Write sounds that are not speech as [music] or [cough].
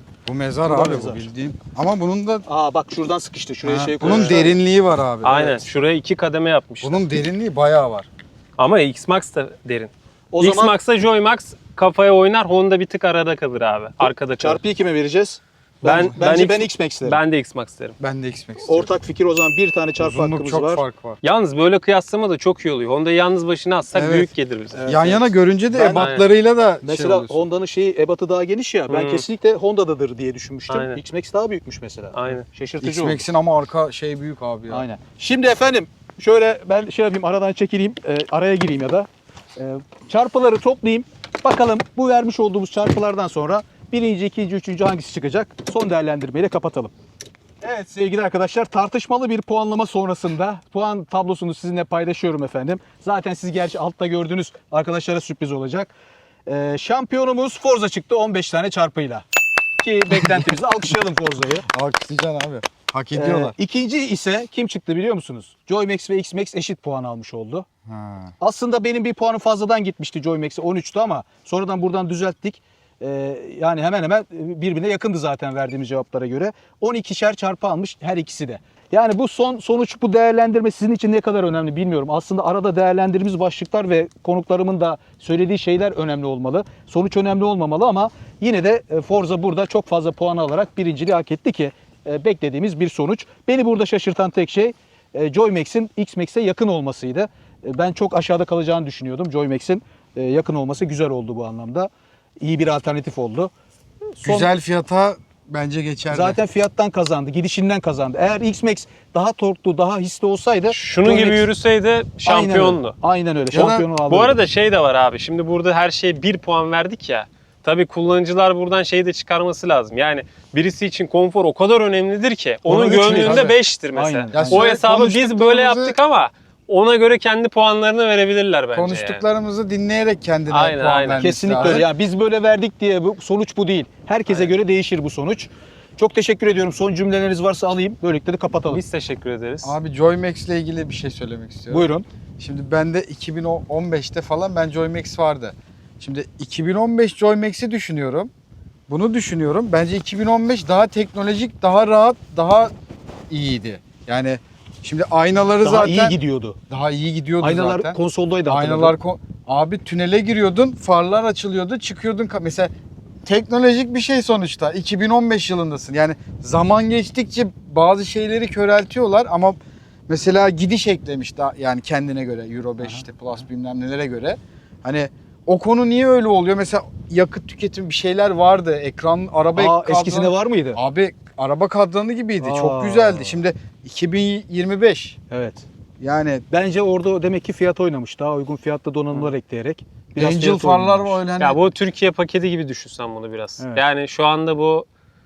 Bu mezar Bu da abi mezar. bu bildiğin. Ama bunun da Aa bak şuradan sıkıştı. Şuraya Ha, şey bunun koymuşlar. derinliği var abi. Aynen. Şuraya iki kademe yapmışlar. Bunun derinliği bayağı var. Ama X-Max da derin. O zaman X-Max'la Joy-Max kafaya oynar. Honda bir tık arada kalır abi. Arkada kalır. çarpıyı kime vereceğiz? Ben- bence ben ben, X- X-Max derim. Ben de X-Max derim. Ben de X-Max istiyorum. Ortak fikir o zaman bir tane çarpı Uzunluk hakkımız çok var. fark var. Yalnız böyle kıyaslama da çok iyi oluyor. Honda'yı yalnız başına atsak Evet. büyük gelir bize. Evet, Yan evet. yana görünce de Ben- ebatlarıyla da şey Mesela oluyorsun. Honda'nın şeyi ebatı daha geniş ya. Ben Hmm. kesinlikle Honda'dadır diye düşünmüştüm. Aynen. X-Max daha büyükmüş mesela. Aynen. Şaşırtıcı oldu. X-Max'in ama arka şey büyük abi ya. Aynen. Şimdi efendim şöyle ben şey yapayım aradan çekileyim. e, araya gireyim ya da. E, çarpıları toplayayım. Bakalım bu vermiş olduğumuz çarpılardan sonra Birinci, ikinci, üçüncü hangisi çıkacak? Son değerlendirmeyle kapatalım. Evet sevgili arkadaşlar tartışmalı bir puanlama sonrasında puan tablosunu sizinle paylaşıyorum efendim. Zaten siz gerçi altta gördüğünüz arkadaşlara sürpriz olacak. Ee, şampiyonumuz Forza çıktı 15 tane çarpıyla. Ki beklentimizi [laughs] alkışlayalım Forza'yı. Alkışlayacaksın abi. Hak Ee, ediyorlar. ikinci ise kim çıktı biliyor musunuz? Joymax ve Xmax eşit puan almış oldu. Ha. Aslında benim bir puanım fazladan gitmişti Joymax'e 13'tü ama sonradan buradan düzelttik. Ee, yani hemen hemen birbirine yakındı zaten verdiğimiz cevaplara göre. 12'şer çarpı almış her ikisi de. Yani bu son sonuç bu değerlendirme sizin için ne kadar önemli bilmiyorum. Aslında arada değerlendirdiğimiz başlıklar ve konuklarımın da söylediği şeyler önemli olmalı. Sonuç önemli olmamalı ama yine de e, Forza burada çok fazla puan alarak birinciliği hak etti ki e, beklediğimiz bir sonuç. Beni burada şaşırtan tek şey e, Joymax'in Xmax'e yakın olmasıydı. E, Ben çok aşağıda kalacağını düşünüyordum. Joymax'in e, yakın olması güzel oldu bu anlamda. İyi bir alternatif oldu. Son- Güzel fiyata bence geçerli. Zaten fiyattan kazandı, gidişinden kazandı. Eğer X-Max daha torklu, daha hisli olsaydı Şunun gibi Joymax- yürüseydi şampiyondu. Aynen öyle. Aynen öyle. Ya da Şampiyonu aldı. Bu arada şey de var abi. Şimdi burada her şeye 1 puan verdik ya. Tabii kullanıcılar buradan şeyi de çıkarması lazım. Yani birisi için konfor o kadar önemlidir ki. Onun üç gönlünde tabii. 5'tir mesela. Aynen. Ya O şöyle hesabı biz böyle konuştuklarımızı- yaptık ama ona göre kendi puanlarını verebilirler bence. yani. Konuştuklarımızı dinleyerek kendine Aynen, puan aynen. vermesi Kesinlikle lazım. öyle. Yani biz böyle verdik diye bu sonuç bu değil. Herkese göre değişir bu sonuç. Çok teşekkür ediyorum. Son cümleleriniz varsa alayım. Böylelikle de kapatalım. Biz teşekkür ederiz. Abi Joymax ile ilgili bir şey söylemek istiyorum. Buyurun. Şimdi bende 2015'te falan ben Joymax vardı. Şimdi 2015 Joymax'i düşünüyorum. Bunu düşünüyorum. Bence 2015 daha teknolojik, daha rahat, daha iyiydi. Yani şimdi aynaları Daha zaten iyi gidiyordu. daha iyi gidiyordu Aynalar zaten. konsoldaydı hatırladım. Aynalar kon- abi tünele giriyordun, farlar açılıyordu, çıkıyordun. Ka- Mesela teknolojik bir şey sonuçta. 2015 yılındasın. Yani zaman geçtikçe bazı şeyleri köreltiyorlar ama mesela gidiş eklemiş daha yani kendine göre Euro 5 işte Plus bilmem nelere göre. Hani o konu niye öyle oluyor? Mesela yakıt tüketim bir şeyler vardı. Ekran araba Aa, kadranı- eskisinde var mıydı? Abi araba kadranı gibiydi. Aa. Çok güzeldi. Şimdi 2025 Evet. yani Bence orada demek ki fiyat oynamış. Daha uygun fiyatlı donanımlar ekleyerek. biraz Angel fiyat farlar oynamış. var öyle hani Ya bu Türkiye paketi gibi düşünsen bunu biraz. Evet. Yani şu anda bu